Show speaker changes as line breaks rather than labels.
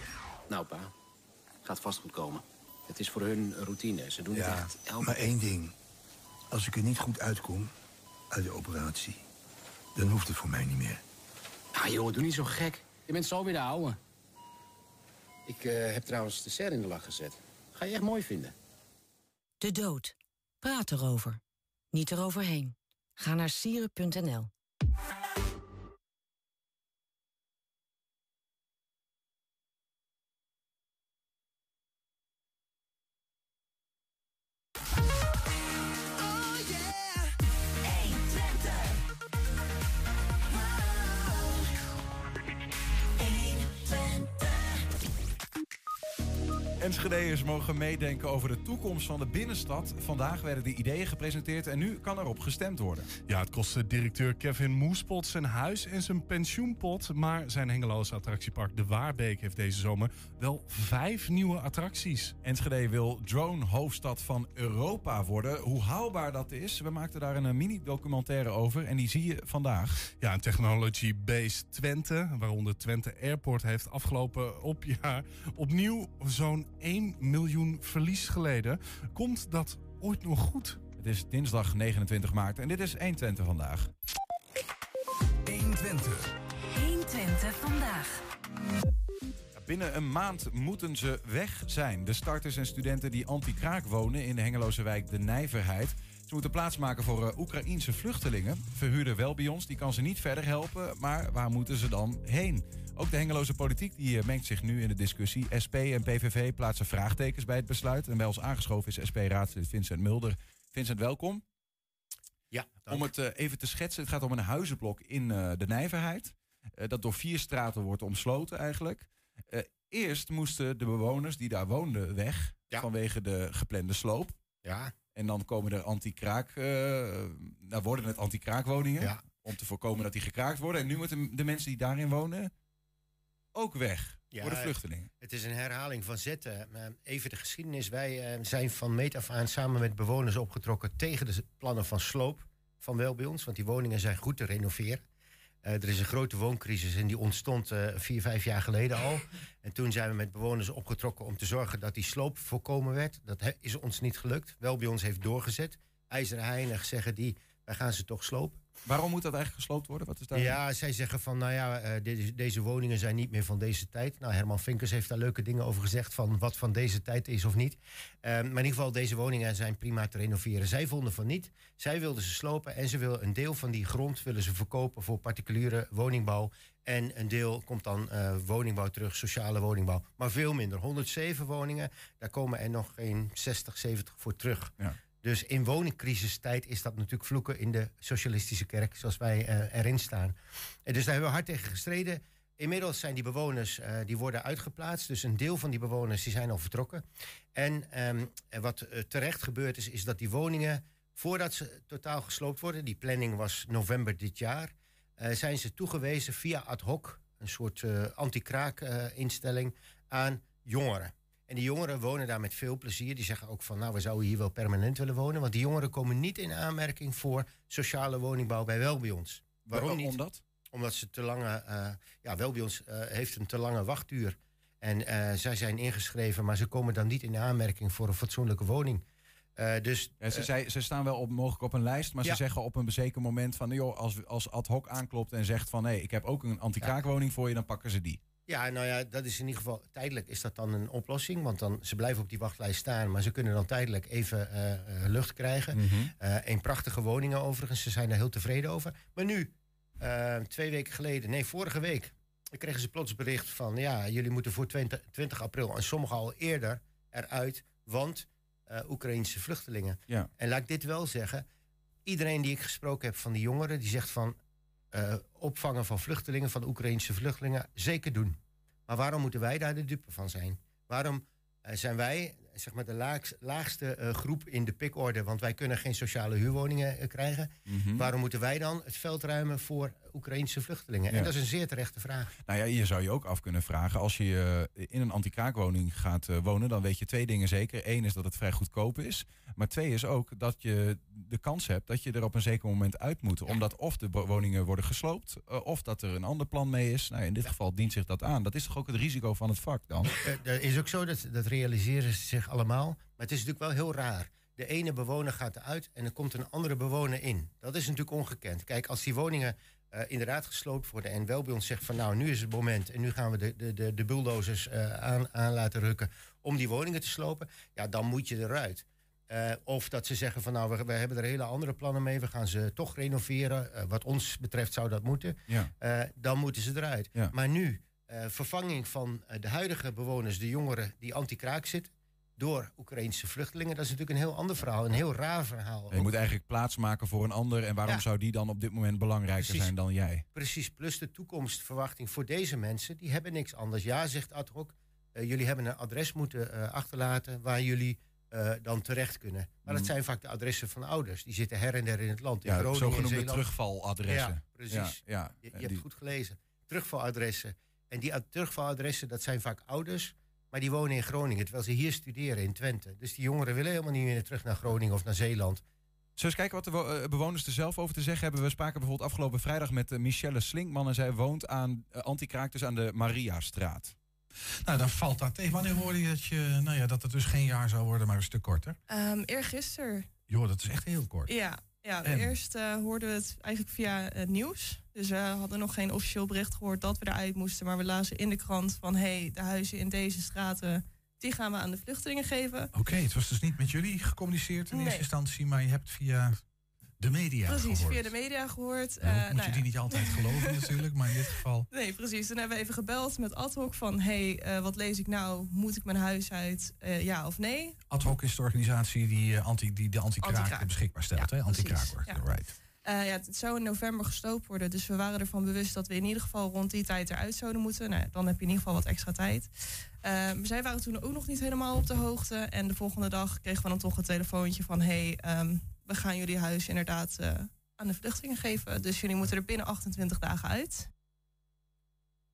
Nou pa, gaat vast goed komen. Het is voor hun routine. Ze doen het
Ja,
echt elke
maar één ding. Als ik er niet goed uitkom uit de operatie... dan hoeft het voor mij niet meer.
Ah joh, doe niet zo gek. Je bent zo weer de ouwe. Ik eh, heb trouwens de ser in de lach gezet. Ga je echt mooi vinden.
De dood. Praat erover. Niet eroverheen. Ga naar sieren.nl.
Enschedeërs mogen meedenken over de toekomst van de binnenstad. Vandaag werden de ideeën gepresenteerd en nu kan erop gestemd worden.
Ja, het kostte directeur Kevin Moespot zijn huis en zijn pensioenpot. Maar zijn hengeloze attractiepark De Waarbeek heeft deze zomer wel vijf nieuwe attracties.
Enschede wil drone-hoofdstad van Europa worden. Hoe haalbaar dat is, we maakten daar een eh, mini-documentaire over en die zie je vandaag.
Ja, een Technology Base Twente, waaronder Twente Airport, heeft afgelopen op jaar opnieuw zo'n 1 miljoen verlies geleden. Komt dat ooit nog goed?
Het is dinsdag 29 maart en dit is 120 vandaag.
120.
120 vandaag.
Binnen een maand moeten ze weg zijn. De starters en studenten die anti-kraak wonen in de Hengeloze wijk De Nijverheid. Ze moeten plaatsmaken voor uh, Oekraïense vluchtelingen. Verhuurder wel bij ons, die kan ze niet verder helpen. Maar waar moeten ze dan heen? Ook de Hengeloze politiek die uh, mengt zich nu in de discussie. SP en PVV plaatsen vraagtekens bij het besluit. En bij ons aangeschoven is SP-raadslid Vincent Mulder. Vincent, welkom.
Ja,
Om het uh, even te schetsen, het gaat om een huizenblok in de Nijverheid. dat door vier straten wordt omsloten eigenlijk. eerst moesten de bewoners die daar woonden weg
Ja.
vanwege de geplande sloop.
Ja,
En dan komen er anti-kraak, nou worden het anti-kraakwoningen.
ja.
Om te voorkomen dat die gekraakt worden. En nu moeten de mensen die daarin wonen ook weg.
Ja,
voor de vluchtelingen.
Het is een herhaling van zetten. Eh, Even de geschiedenis. Wij eh, zijn van meet af aan samen met bewoners opgetrokken tegen de plannen van sloop van wel bij ons. Want die woningen zijn goed te renoveren. Eh, er is een grote wooncrisis en die ontstond eh, vier, vijf jaar geleden al. En toen zijn we met bewoners opgetrokken om te zorgen dat die sloop voorkomen werd. Dat is ons niet gelukt. Wel bij ons heeft doorgezet. IJzeren Heinig zeggen die, wij gaan ze toch slopen.
Waarom moet dat eigenlijk gesloopt worden? Wat is daar?
Ja, zij zeggen van, nou ja, eh, deze, deze woningen zijn niet meer van deze tijd. Nou, Herman Vinkers heeft daar leuke dingen over gezegd... van wat van deze tijd is of niet. Eh, maar in ieder geval, deze woningen zijn prima te renoveren. Zij vonden van niet. Zij wilden ze slopen en ze willen een deel van die grond... willen ze verkopen voor particuliere woningbouw. En een deel komt dan eh, woningbouw terug, sociale woningbouw. Maar veel minder. 107 woningen, daar komen er nog geen 60, 70 voor terug.
Ja.
Dus in woningcrisistijd is dat natuurlijk vloeken in de socialistische kerk, zoals wij eh, erin staan. En dus daar hebben we hard tegen gestreden. Inmiddels zijn die bewoners eh, die worden uitgeplaatst. Dus een deel van die bewoners die zijn al vertrokken. En ehm, wat eh, terecht gebeurd is, is dat die woningen, voordat ze totaal gesloopt worden, die planning was november dit jaar, zijn ze toegewezen via ad hoc, een soort anti-kraak instelling, aan jongeren. En die jongeren wonen daar met veel plezier. Die zeggen ook van, nou, we zouden hier wel permanent willen wonen. Want die jongeren komen niet in aanmerking voor sociale woningbouw bij wel bij ons. Waarom niet?
Omdat?
Omdat ze te lange, eh, ja, wel bij ons eh, heeft een te lange wachtduur. En eh, zij zijn ingeschreven, maar ze komen dan niet in aanmerking voor een fatsoenlijke woning. Dus
Ja, ze, zei, ze staan wel op, mogelijk op een lijst, maar
Ja.
ze zeggen op een zeker moment van... Joh, als, als ad hoc aanklopt en zegt van... hé, ik heb ook een anti-kraakwoning voor je, dan pakken ze die.
Ja, nou ja, dat is in ieder geval tijdelijk is dat dan een oplossing. Want dan, ze blijven op die wachtlijst staan, maar ze kunnen dan tijdelijk even eh, eh, lucht krijgen. Eh, een prachtige woningen overigens, ze zijn daar heel tevreden over. Maar nu, eh, twee weken geleden, nee, vorige week, kregen ze plots bericht van... ja, jullie moeten voor 20, 20 april en sommigen al eerder eruit... want eh Oekraïnse vluchtelingen.
Ja.
En laat ik dit wel zeggen, iedereen die ik gesproken heb van die jongeren... die zegt van eh, opvangen van vluchtelingen, van Oekraïnse vluchtelingen, zeker doen. Maar waarom moeten wij daar de dupe van zijn? Waarom eh, zijn wij zeg maar, de laagst- laagste eh, groep in de pikorde? Want wij kunnen geen sociale huurwoningen krijgen.
Mhm.
Waarom moeten wij dan het veld ruimen voor Oekraïnse vluchtelingen?
Ja.
En dat is een zeer terechte vraag.
Nou ja, je zou je ook af kunnen vragen. Als je eh, in een anti-kraakwoning gaat eh, wonen, dan weet je twee dingen zeker. Eén is dat het vrij goedkoop is. Maar twee is ook dat je de kans hebt dat je er op een zeker moment uit moet. Omdat of de woningen worden gesloopt, eh, of dat er een ander plan mee is. Nou, in dit geval dient zich dat aan. Dat is toch ook het risico van het vak dan?
Dat is ook zo, dat, dat realiseren ze zich allemaal. Maar het is natuurlijk wel heel raar. De ene bewoner gaat eruit en er komt een andere bewoner in. Dat is natuurlijk ongekend. Kijk, als die woningen eh, inderdaad gesloopt worden... en wel bij ons zegt van nou, nu is het moment... en nu gaan we de, de, de, de bulldozers eh, aan, aan laten rukken om die woningen te slopen... ja, dan moet je eruit. Eh, of dat ze zeggen van nou, we, we hebben er hele andere plannen mee... we gaan ze toch renoveren. Wat ons betreft zou dat moeten.
Ja.
Dan moeten ze eruit.
Ja.
Maar nu, vervanging van de huidige bewoners, de jongeren die anti-kraak zitten, door Oekraïnse vluchtelingen, dat is natuurlijk een heel ander verhaal, een heel raar verhaal.
Je moet eigenlijk plaats maken voor een ander. En waarom
Ja.
zou die dan op dit moment belangrijker
Precies.
zijn dan jij?
Precies, plus de toekomstverwachting voor deze mensen, die hebben niks anders. Ja, zegt ad hoc, eh, jullie hebben een adres moeten eh, achterlaten waar jullie eh, dan terecht kunnen. Maar dat
Mm.
zijn vaak de adressen van ouders. Die zitten her en der in het land. In
Ja,
Groningen, in
zogenoemde terugvaladressen.
Ja, precies.
Ja, ja.
Je, hebt goed gelezen. Terugvaladressen. En die ad- terugvaladressen, dat zijn vaak ouders, maar die wonen in Groningen, terwijl ze hier studeren in Twente. Dus die jongeren willen helemaal niet meer terug naar Groningen of naar Zeeland.
Zullen we eens kijken wat de eh, bewoners er zelf over te zeggen hebben? We spraken bijvoorbeeld afgelopen vrijdag met eh, Michelle Slinkman. En zij woont aan uh, Antikraak, dus aan de Mariastraat.
Nou, dan valt dat tegen. Wanneer hoorde je dat, je, nou ja, dat het dus geen jaar zou worden, maar een stuk korter?
Ehm eergisteren.
Joh, dat is echt heel kort.
Ja, ja
En?
eerst eh, hoorden we het eigenlijk via het nieuws. Dus we hadden nog geen officieel bericht gehoord dat we eruit moesten. Maar we lazen in de krant van... hé, hey, de huizen in deze straten... die gaan we aan de vluchtelingen geven.
Oké, het was dus niet met jullie gecommuniceerd in
Nee.
eerste instantie, maar je hebt via de media
precies,
gehoord.
via de media gehoord.
Nou,
Eh,
moet
nou
je
ja.
die niet altijd geloven natuurlijk, maar in dit geval...
Nee, precies. Toen hebben we even gebeld met ad hoc van... hé, hey, eh, wat lees ik nou? Moet ik mijn huis uit? Eh, ja of nee?
Ad hoc is de organisatie die, anti, die de anti-kraak beschikbaar stelt.
Ja,
hè? Anti-kraak
precies,
wordt,
ja.
right.
Ja, het zou in november gesloopt worden. Dus we waren ervan bewust dat we in ieder geval rond die tijd eruit zouden moeten. Nou, dan heb je in ieder geval wat extra tijd. Zij waren toen ook nog niet helemaal op de hoogte. En de volgende dag kregen we dan toch een telefoontje van... hé, hey, ehm, we gaan jullie huis inderdaad eh, aan de vluchtelingen geven. Dus jullie moeten er binnen 28 dagen uit.